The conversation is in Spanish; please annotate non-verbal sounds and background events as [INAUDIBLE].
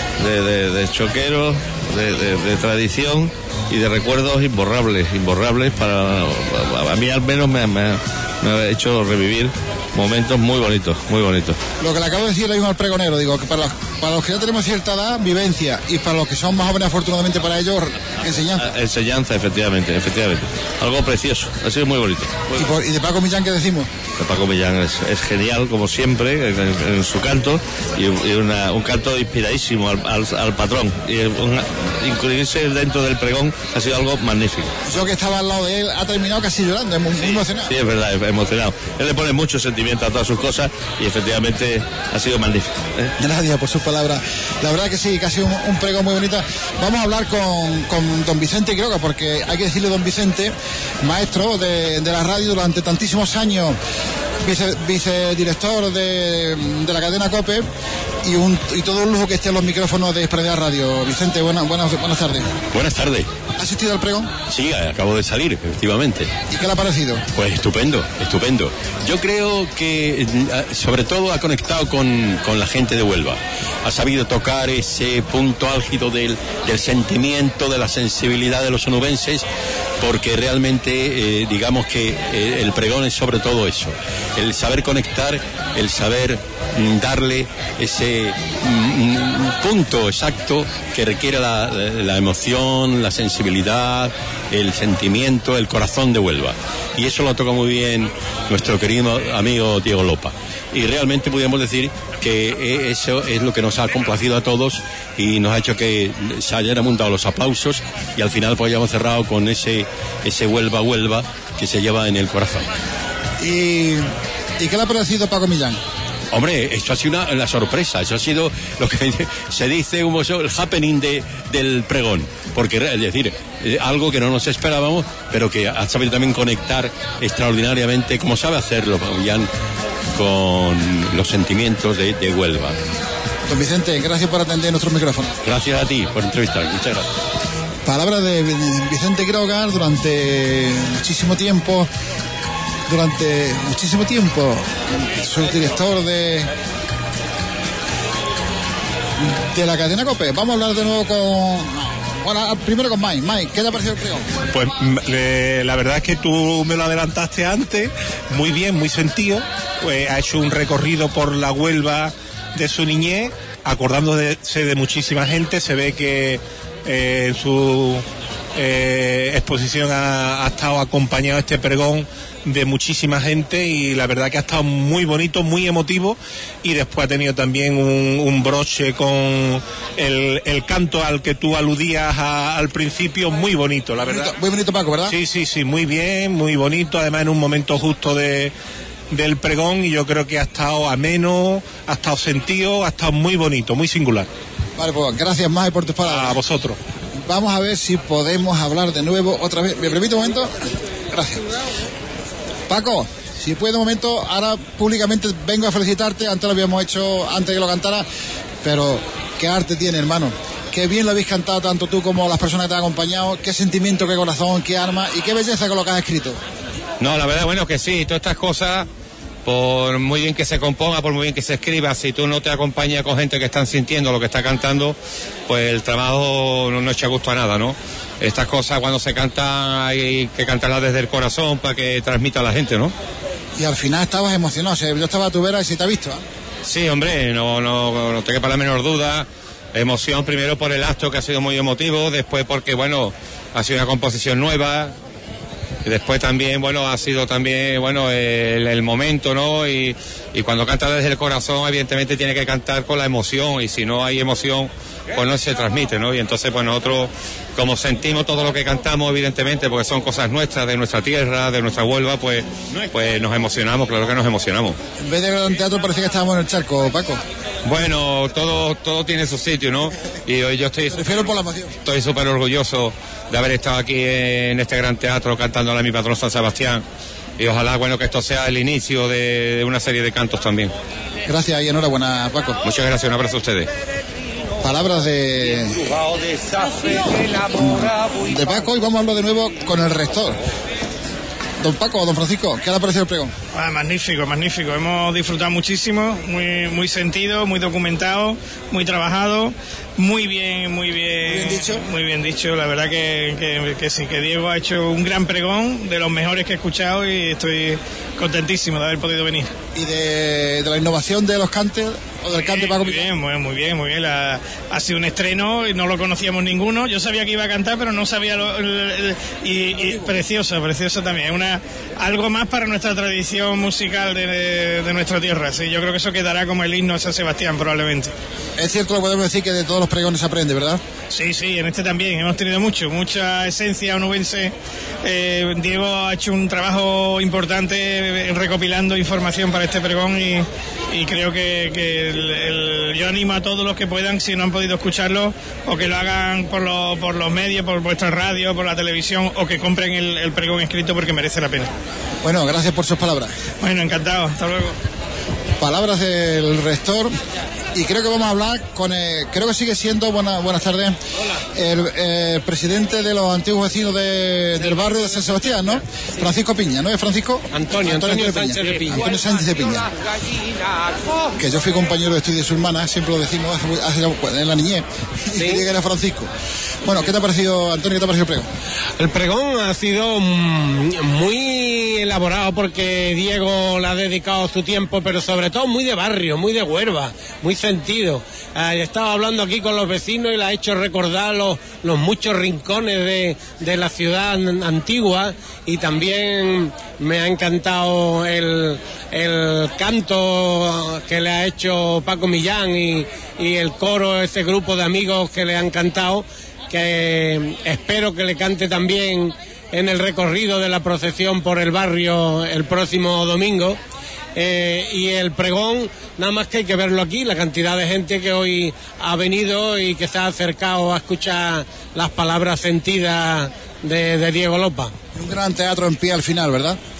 de, de, de choqueros, de, de- de tradición y de recuerdos imborrables, imborrables para, a, mí al menos me, me- me ha hecho revivir momentos muy bonitos, muy bonitos. Lo que le acabo de decir ahí mismo al pregonero, digo que para los, para los que ya tenemos cierta edad, vivencia, y para los que son más jóvenes, afortunadamente para ellos, enseñanza. Ah, Enseñanza, efectivamente, efectivamente. Algo precioso, ha sido muy bonito. Y, por- y de Paco Millán, ¿qué decimos? De Paco Millán es, es genial, como siempre, en, su canto, y, y una- un canto inspiradísimo al, al- al patrón. Y una- incluirse dentro del pregón ha sido algo magnífico. Yo que estaba al lado de él, ha terminado casi llorando, es muy, emocionado. Sí, es verdad, es emocionado. Él le pone mucho sentimiento a todas sus cosas y efectivamente ha sido magnífico. ¿eh? Gracias por sus palabras. La verdad que sí, que ha sido un, un pregón muy bonito. Vamos a hablar con, con don Vicente Quiroga, porque hay que decirle don Vicente, maestro de, de la radio durante tantísimos años, vice- vicedirector de, de la cadena COPE y, un, y todo un lujo que esté en los micrófonos de Esprendida Radio. Vicente, buenas, buenas, buenas tardes. Buenas tardes. ¿Ha asistido al pregón? Sí, acabo de salir, efectivamente. ¿Y qué le ha parecido? Pues estupendo, estupendo. Yo creo que eh, sobre todo ha conectado con, con la gente de Huelva. Ha sabido tocar ese punto álgido del, del sentimiento, de la sensibilidad de los onubenses, porque realmente eh, digamos que eh, el pregón es sobre todo eso. El saber conectar, el saber mm, darle ese mm, mm, punto exacto que requiere la, la emoción, la sensibilidad, el sentimiento, el corazón de Huelva. Y eso lo toca muy bien nuestro querido amigo Diego Lopa. Y realmente podríamos decir que eh, eso es lo que nos ha complacido a todos y nos ha hecho que se hayan amuntado los aplausos y al final pues hayamos cerrado con ese, ese Huelva Huelva que se lleva en el corazón. ¿Y, ¿y qué le ha parecido Paco Millán? Hombre, esto ha sido una, sorpresa, eso ha sido lo que [LAUGHS] se dice eso, el happening de, del pregón, porque es decir, eh, algo que no nos esperábamos, pero que ha sabido también conectar extraordinariamente, como sabe hacerlo Millán, con los sentimientos de, de Huelva. Don Vicente, gracias por atender nuestros micrófonos. Gracias a ti por entrevistar, muchas gracias. Palabras de Vicente Quiroga durante muchísimo tiempo durante muchísimo tiempo, subdirector de de la cadena COPE. Vamos a hablar de nuevo con... Bueno, primero con Mike. Mike, ¿qué te ha parecido el pregón? Pues mm, le- la verdad es que tú me lo adelantaste antes, muy bien, muy sentido. Pues ha hecho un recorrido por la Huelva de su niñez, acordándose de muchísima gente. Se ve que eh, en su eh, exposición ha, ha estado acompañado este pregón de muchísima gente y la verdad que ha estado muy bonito, muy emotivo y después ha tenido también un, un broche con el, el canto al que tú aludías a- al principio, muy bonito, la verdad. Muy bonito, Paco, ¿verdad? Sí, sí, sí, muy bien, muy bonito, además en un momento justo de del pregón y yo creo que ha estado ameno, ha estado sentido, ha estado muy bonito, muy singular. Vale, pues gracias, Mike, por tus palabras. A vosotros. Vamos a ver si podemos hablar de nuevo otra vez. ¿Me permite un momento? Gracias. Paco, si puede un momento, ahora públicamente vengo a felicitarte, antes lo habíamos hecho antes que lo cantara, pero qué arte tiene, hermano. Qué bien lo habéis cantado tanto tú como las personas que te han acompañado, qué sentimiento, qué corazón, qué arma y qué belleza con lo que has escrito. No, la verdad, bueno, que sí, todas estas cosas, por muy bien que se componga, por muy bien que se escriba, si tú no te acompañas con gente que están sintiendo lo que está cantando, pues el trabajo no, no echa gusto a nada, ¿no? Estas cosas cuando se cantan hay que cantarlas desde el corazón para que transmita a la gente, ¿no? Y al final estabas emocionado, o sea, yo estaba a tu vera y si te ha visto. ¿eh? Sí, hombre, no, no, no te quepa la menor duda. Emoción primero por el acto que ha sido muy emotivo, después porque, bueno, ha sido una composición nueva. Después también, bueno, ha sido también, bueno, el, el momento, ¿no? Y, y cuando canta desde el corazón, evidentemente tiene que cantar con la emoción. Y si no hay emoción, pues no se transmite, ¿no? Y entonces, pues nosotros, como sentimos todo lo que cantamos, evidentemente, porque son cosas nuestras, de nuestra tierra, de nuestra Huelva, pues, pues nos emocionamos, claro que nos emocionamos. En vez de gran teatro parecía que estábamos en el charco, Paco. Bueno, todo, todo tiene su sitio, ¿no? Y hoy yo estoy... Prefiero por la emoción. Estoy súper orgulloso de haber estado aquí en este gran teatro cantando a mi patrón San Sebastián. Y ojalá, bueno, que esto sea el inicio de, de una serie de cantos también. Gracias y enhorabuena, Paco. Muchas gracias, un abrazo a ustedes. Palabras de, de Paco y vamos a hablar de nuevo con el rector. Don Paco, don Francisco, ¿qué le ha parecido el pregón? Ah, magnífico, magnífico. Hemos disfrutado muchísimo, muy, muy sentido, muy documentado, muy trabajado, muy bien, muy bien. bien dicho. Muy bien dicho. La verdad que, que- que sí, que Diego ha hecho un gran pregón, de los mejores que he escuchado y estoy contentísimo de haber podido venir. Y de, de la innovación de los cantes o del cante Paco Muy bien, muy, muy bien, muy bien. La- ha sido un estreno y no lo conocíamos ninguno. Yo sabía que iba a cantar, pero no sabía lo, el- el- y, y precioso, precioso también. Una algo más para nuestra tradición musical de, de- de nuestra tierra. Sí, yo creo que eso quedará como el himno a San Sebastián probablemente. Es cierto, lo podemos decir que de todos los pregones se aprende, ¿verdad? Sí, sí, en este también hemos tenido mucho, mucha esencia onubense. Eh, Diego ha hecho un trabajo importante eh, recopilando información para este pregón y, y creo que, que el- el- yo animo a todos los que puedan, si no han podido escucharlo, o que lo hagan por, los- por los medios, por vuestra radio, por la televisión, o que compren el, el pregón escrito porque merece la pena. Bueno, gracias por sus palabras. Bueno, encantado, hasta luego. Palabras del rector. Y creo que vamos a hablar con, el- creo que sigue siendo, buena- buenas tardes, el eh, presidente de los antiguos vecinos de- del barrio de San Sebastián, ¿no? Francisco Piña, ¿no es Francisco? Antonio, Antonio Sánchez de Piña. Antonio Sánchez de Piña. Que yo fui compañero de estudios su hermana, siempre lo decimos hace, hace- en la niñez. [LAUGHS] Y creía que era Francisco. Bueno, ¿qué te ha parecido, Antonio, qué te ha parecido el pregón? El pregón ha sido mm, muy elaborado porque Diego le ha dedicado su tiempo, pero sobre todo muy de barrio, muy de huerva, muy sentido. He estado hablando aquí con los vecinos y le ha hecho recordar los, muchos rincones de, la ciudad an- antigua y también me ha encantado el, el canto que le ha hecho Paco Millán y, y el coro, ese grupo de amigos que le han cantado que espero que le cante también en el recorrido de la procesión por el barrio el próximo domingo. Eh, y el pregón, nada más que hay que verlo aquí, la cantidad de gente que hoy ha venido y que se ha acercado a escuchar las palabras sentidas de, de Diego Lopa. Un gran teatro en pie al final, ¿verdad?